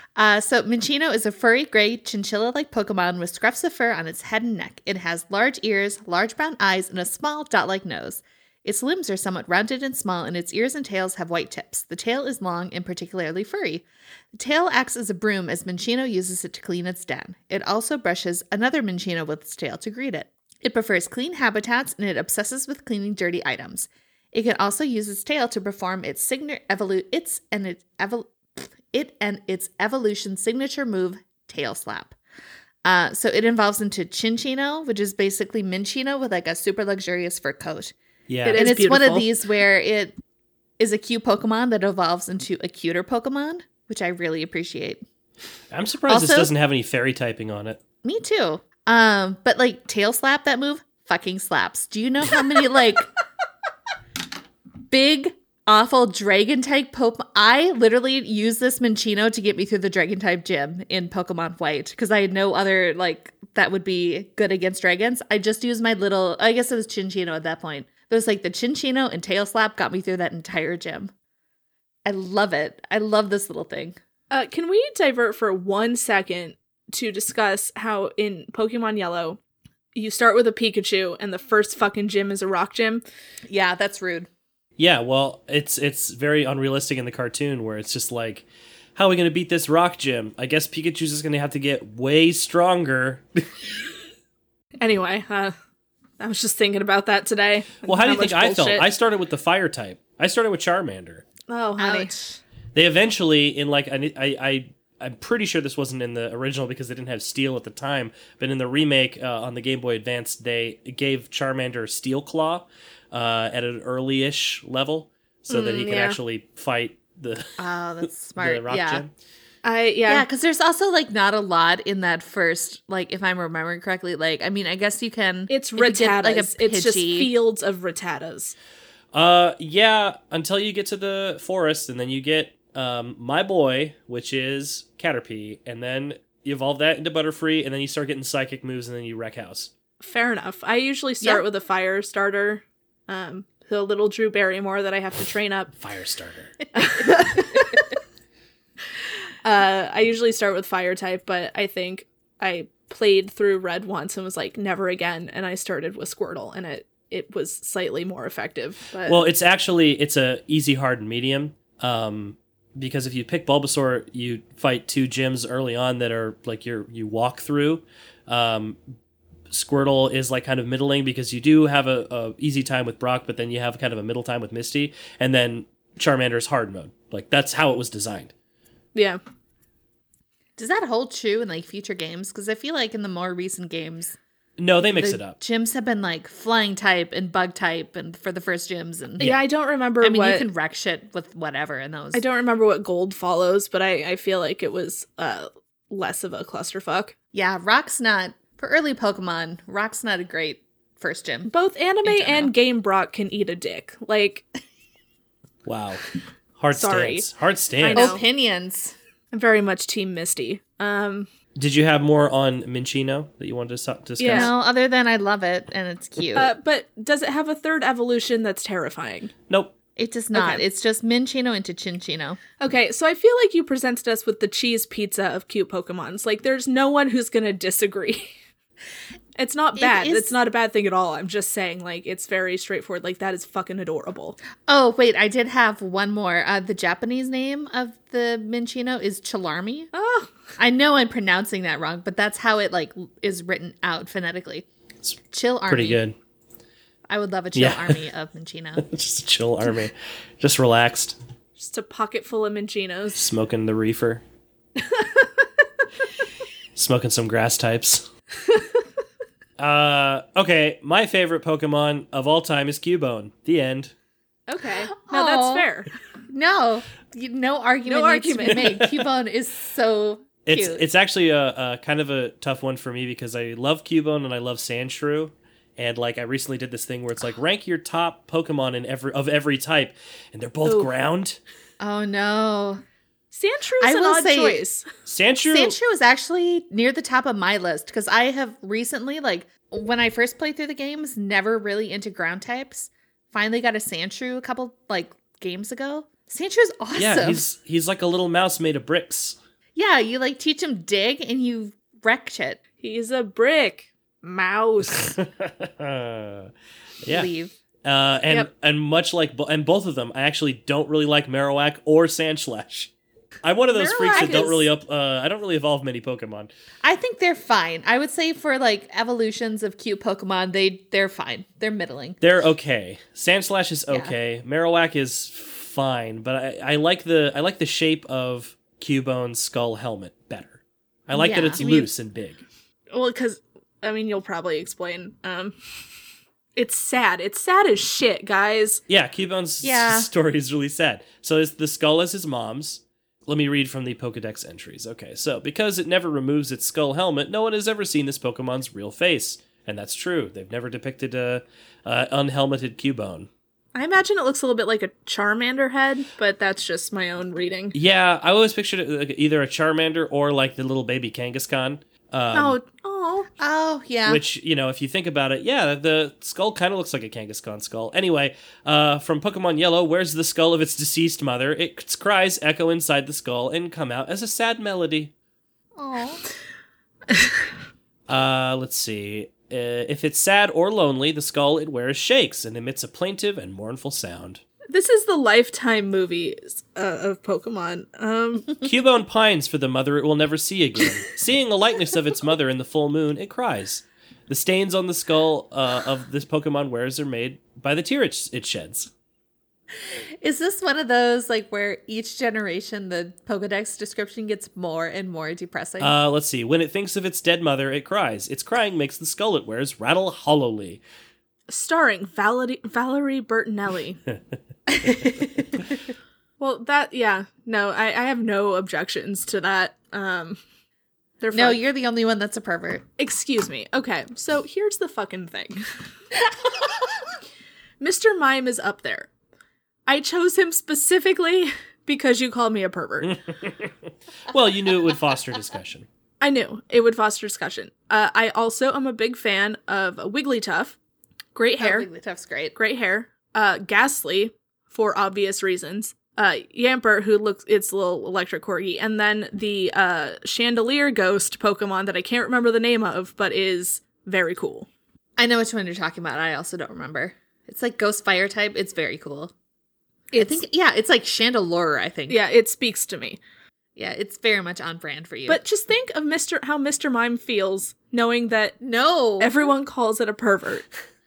Uh, so Minchino is a furry gray chinchilla-like Pokemon with scruffs of fur on its head and neck. It has large ears, large brown eyes, and a small dot-like nose. Its limbs are somewhat rounded and small, and its ears and tails have white tips. The tail is long and particularly furry. The tail acts as a broom as Minchino uses it to clean its den. It also brushes another Minchino with its tail to greet it. It prefers clean habitats and it obsesses with cleaning dirty items. It can also use its tail to perform its signature evolu- its and its evol- it and its evolution signature move tail slap. Uh, so it evolves into Chinchino, which is basically Minchino with like a super luxurious fur coat. Yeah. It and is it's one of beautiful. these where it is a cute Pokemon that evolves into a cuter Pokemon, which I really appreciate. I'm surprised this Also- doesn't have any fairy typing on it. Me too. Um, but like tail slap that move fucking slaps. Do you know how many like big awful dragon type pope I literally used this Minchino to get me through the dragon type gym in Pokemon White because I had no other like that would be good against dragons. I just used my little I guess it was Chinchino at that point. But it was like the Chinchino and tail slap got me through that entire gym. I love it. I love this little thing. Uh, can we divert for one second to discuss how in Pokemon Yellow, you start with a Pikachu and the first fucking gym is a rock gym? Yeah, that's rude. Yeah, well, it's it's very unrealistic in the cartoon where it's just like, how are we gonna beat this rock gym? I guess Pikachu's just gonna have to get way stronger. Anyway, uh, I was just thinking about that today. and well, how do you much think I felt? bullshit- I started with the fire type. I started with Charmander. oh, honey. Ouch. They eventually, in like, I, I, I I'm pretty sure this wasn't in the original because they didn't have steel at the time, but in the remake uh, on the Game Boy Advance, they gave Charmander Steel Claw uh, at an early-ish level so that Mm, he could yeah. actually fight the, Oh, that's the smart. rock yeah. gym. I yeah. Yeah, because there's also like not a lot in that first, like if I'm remembering correctly. Like, I mean, I guess you can. It's you could rattatas. get, like, a it's just Pidgey. fields of rattatas. Uh, yeah, until you get to the forest, and then you get um my boy, which is Caterpie, and then you evolve that into Butterfree, and then you start getting psychic moves, and then you wreck house. Fair enough. I usually start Yeah. with a fire starter. Um, the little Drew Barrymore that I have to train up. Firestarter. Uh, I usually start with fire type, but I think I played through red once and was like never again, and I started with Squirtle, and it it was slightly more effective. But well, it's actually it's a easy, hard, and medium. Um, because if you pick Bulbasaur, you fight two gyms early on that are like your you walk through. Um, Squirtle is like kind of middling because you do have a, a easy time with Brock, but then you have kind of a middle time with Misty, and then Charmander's hard mode. Like that's how it was designed. yeah, Does that hold true in like future games? Because I feel like in the more recent games, No, they mix the it up. gyms have been like flying type and bug type, and for the first gyms, and yeah, I don't remember. I mean, what, you can wreck shit with whatever in those. I don't remember what gold follows, but I I feel like it was uh less of a clusterfuck. Yeah, Rock's not for early Pokemon. Rock's not a great first gym. Both anime In general. and Game Brock can eat a dick. Like Wow. Hard Sorry. stance. Hard I stance. know. Opinions. I'm very much Team Misty. Um, Did you have more on Minchino that you wanted to so- discuss? Yeah. No, other than I love it and it's cute. uh, but does it have a third evolution that's terrifying? Nope. it does not. okay. It's just Minchino into Chinchino. Okay, so I feel like you presented us with the cheese pizza of cute Pokemons. Like, there's no one who's gonna disagree. it's not It bad. is- It's not a bad thing at all. I'm just saying, like, it's very straightforward. Like, that is fucking adorable. Oh wait, I did have one more. Uh, the Japanese name of the Minchino is Chalarmi. Oh, I know I'm pronouncing that wrong, but that's how it like is written out phonetically. Chill army. Pretty good. I would love a chill Yeah. army of Minchino. Just a chill army. Just relaxed, just a pocket full of Minchinos. smoking the reefer. smoking some grass types. uh okay, my favorite Pokemon of all time is Cubone. The end. Okay, no, that's Aw. fair. no, you- no argument. No needs to be made. Cubone is so cute. It's it's actually a, a kind of a tough one for me because I love Cubone and I love Sandshrew, and like I recently did this thing where it's like rank your top Pokemon in every of every type, and they're both Ooh. ground. oh no, Sandshrew I is an will odd say- choice. Sandshrew, Sandshrew is actually near the top of my list because I have recently, like when I first played through the games, never really into ground types. Finally got a Sandshrew a couple like games ago. Sandshrew is awesome. yeah, he's he's like a little mouse made of bricks. Yeah, you like teach him dig and you wreck shit. He's a brick mouse. yeah, Leave. uh, and Yep. and much like bo- and both of them, I actually don't really like Marowak or Sandslash. I'm one of those freaks that Marowak don't is- really up. Uh, I don't really evolve many Pokemon. I think they're fine. I would say for like evolutions of cute Pokemon, they they're fine. They're middling. They're okay. Sandslash is Yeah. okay. Marowak is fine, but I, I like the I like the shape of Cubone's skull helmet better. I like that Yeah. it's I mean- loose and big. Well, because I mean, you'll probably explain. Um, it's sad. It's sad as shit, guys. Yeah, Cubone's Yeah. story is really sad. So it's, the skull is his mom's. Let me read from the Pokedex entries. Okay, so because it never removes its skull helmet, no one has ever seen this Pokemon's real face, and that's true. They've never depicted a uh, unhelmeted Cubone. I imagine it looks a little bit like a Charmander head, but that's just my own reading. Yeah, I always pictured it like either a Charmander or like the little baby Kangaskhan. Um, oh, oh, Oh yeah. Which, you know, if you think about it, yeah, the skull kind of looks like a Kangaskhan skull. Anyway, uh, from Pokemon Yellow, where's the skull of its deceased mother? Its cries echo inside the skull and come out as a sad melody. Aw. Uh, let's see. Uh, if it's sad or lonely, the skull it wears shakes and emits a plaintive and mournful sound. this is the lifetime movies uh, of Pokemon. Um, Cubone pines for the mother it will never see again. Seeing a likeness of its mother in the full moon, it cries. The stains on the skull uh, of this Pokemon wears are made by the tear it, it sheds. Is this one of those like where each generation the Pokedex description gets more and more depressing? Uh, let's see. When it thinks of its dead mother, it cries. Its crying makes the skull it wears rattle hollowly. starring Valerie Valerie Bertinelli. well, that yeah, no, I, I have no objections to that. Um, they're no, fun. you're the only one that's a pervert. Excuse me. Okay, so here's the fucking thing. Mr. Mime is up there. I chose him specifically because you called me a pervert. Well, you knew it would foster discussion. I knew it would foster discussion. Uh, I also am a big fan of Wigglytuff. Great hair. Oh, Wigglytuff's great. great hair. Uh, Ghastly, for obvious reasons. Uh, Yamper, who looks its little electric corgi, and then the uh, chandelier ghost Pokemon that I can't remember the name of, but is very cool. I know which one you're talking about. I also don't remember. It's like ghost fire type. It's very cool. I It's- think yeah, it's like chandelure, I think. Yeah, it speaks to me. Yeah, it's very much on brand for you. But just think of Mister how Mister Mime feels knowing that no. everyone calls it a pervert.